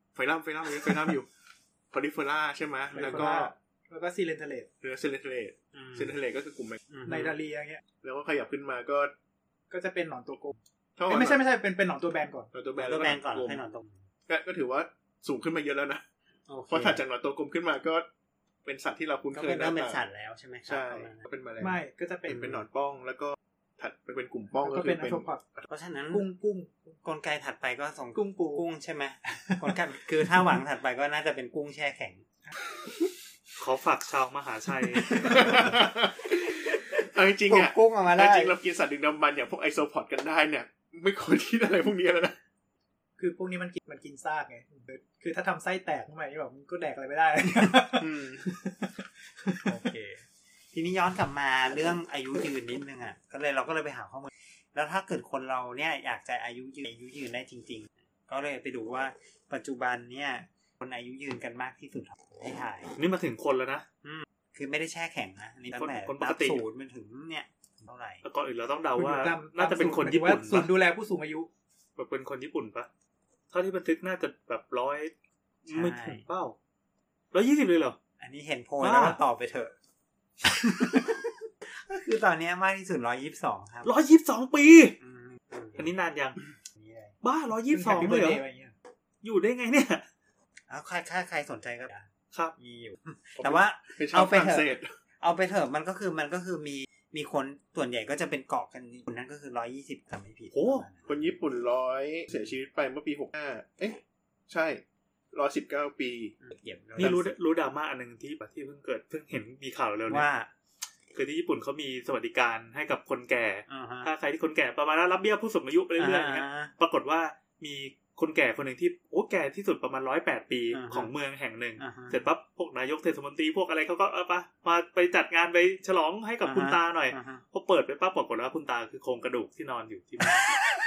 ไฟล่ำไฟล่ำยังไฟล่ำอยู่คอลิฟอร่าใช่ไหมแล้วก็ แล้วก็ซีเลนเทเลต เนื้อเซเลเทเลตเซเลเทเลตก็คือกลุ่มแมง ไนดาเรียเงี้ย แล้วก็ขยับขึ้นมาก็ ก็จะเป็นหนอนตัวโกง เท่า เอ้ยไม่ใช่ไม่ใช่เป็นเป็นหนอนตัวแบนก่อน หนอนตัวแบ แบ่ง น ตั แล้ว วก็ แบ่งก่อน กลม ให้หนอนตรง ก็ก็ถือว่าสูงขึ้นมาเยอะแล้วนะ โอเค พอถัดจากหนอนตัวกลมขึ้นมาก็เป็นสัตว์ที่เราคุ้น ก็ เคย เป็น หา เริ่มเป็น ตา สัตว์แล้วใช่ไหมครั ใช่ ประมาณนั้น ก็เป็นแมลง ไม่ก็จะเป็น เป็นเป็นหนอนป้องแล้วก็ถัดไปเป็นกลุ่มป้อง ก็ ก็คื เป็น อ อั เป็น โทรพอด เพราะฉะนั้น กุ้งกุ้ง กลไกถัดไปก็ส่ง กุ้งปู กุ้งใช่ไหมกลไกคือถ้าหวังถัดไปก็น่าจะเป็นกุ้งแช่แข็ง ขอฝากชาวมหาชัย เอาจริงปๆลู อ่ะ กกุ้งออกมาได้ จริงๆเรากินสัตว์ดึกดำบรรพ์อย่างพวกไอโซพอดกันได้เนี่ย ไม่ควรที่อะไรพวกนี้แล้วนะ คือพวกนี้มันกินมันกินซากไง คือถ้าทำไส้แตกขึ้นมานี่แบบมันก็แดกอะไรไม่ได้ โอเค ทีนี้ย้อนกลับมาเรื่องอายุยืนนิดนึงอ่ะ ก็เลยเราก็เลยไปหาข้อมูล แล้วถ้าเกิดคนเราเนี่ยอยากจะอายุยืนอายุยืนได้จริง ๆ ก็เลยไปดูว่าปัจจุบันเนี่ยคนอายุยืนกันมากที่สุดที่ถ่าย นี่มาถึงคนแล้วนะ คือไม่ได้แช่แข็งนะอันนี้ คน ตั้งแต่ คนป นั ก บ ติ ศูนย์มันถึงเนี่ยเท่าไหร่ ก่อนอื่นเราต้องเดา ว่า คุณอยู่ตม น่าจะเป็นคนญี่ปุ่น หมายถึงว่าศูน ปะ ย์ดูแลผู้สูงอายุ แบบเป็นคนญี่ปุ่นปะเท่าที่บันทึกน่าจะแบบร้อยไม่ถึงเป้าร้อยยี่สิบเลยเหรอ อันนี้เห็นโพลแล้วก็ตอบไปเถอะ ก็คือตอนเนี้ยมากที่สุดร้อยยี่สิบสองครับ ร้อยยี่สิบสองปี อืม อันนี้นานยัง อันนี้เลย บ้าร้อยยี่สิบสองเลยเหรอ อยู่ได้ไงเนี่ย เอ้าใครใครใครสนใจก็ ครับ มีอยู่ แต่ว่า เป็นชาวฝรั่งเศส เอาไปเถอะมันก็คือมันก็คือมีมีคนส่วนใหญ่ก็จะเป็นเกาะกันคนนั้นก็คือร้อยยี่สิบจำไม่ผิด โอ้ คนญี่ปุ่นร้อยเสียชีวิตไปเมื่อปีหกห้าเอ๊ะ ใช่ร้อยสิบเก้าปี เหยียบ นี่รู้ได้รู้ดราม่าอันหนึ่งที่ที่เพิ่งเกิดเพิ่งเห็นมีข่าวเร็วๆเนี่ย ว่า คือที่ญี่ปุ่นเขามีสวัสดิการให้กับคนแก่ อ่าฮะ ถ้าใครที่คนแก่ประมาณนั้นรับเบี้ยผู้สูงอายุไปเรื่อยๆอย่างเงี้ย า ปรากฏว่ามีคนแก่คนหนึ่งที่โอ้แก่ที่สุดประมาณร้อยแปดปี อ่าฮะ ของเมืองแห่งหนึ่ง อ่าฮะ เสร็จปั๊บพวกนายกเทศมนตรีพวกอะไรเขาก็เออปะมาไปจัดงานไปฉลองให้กับ อ่าฮะ คุณตาหน่อย อ่าฮะ พอเปิดไปปั๊บปรากฏว่าคุณตาคือโครงกระดูกที่นอนอยู่ที่บ้าน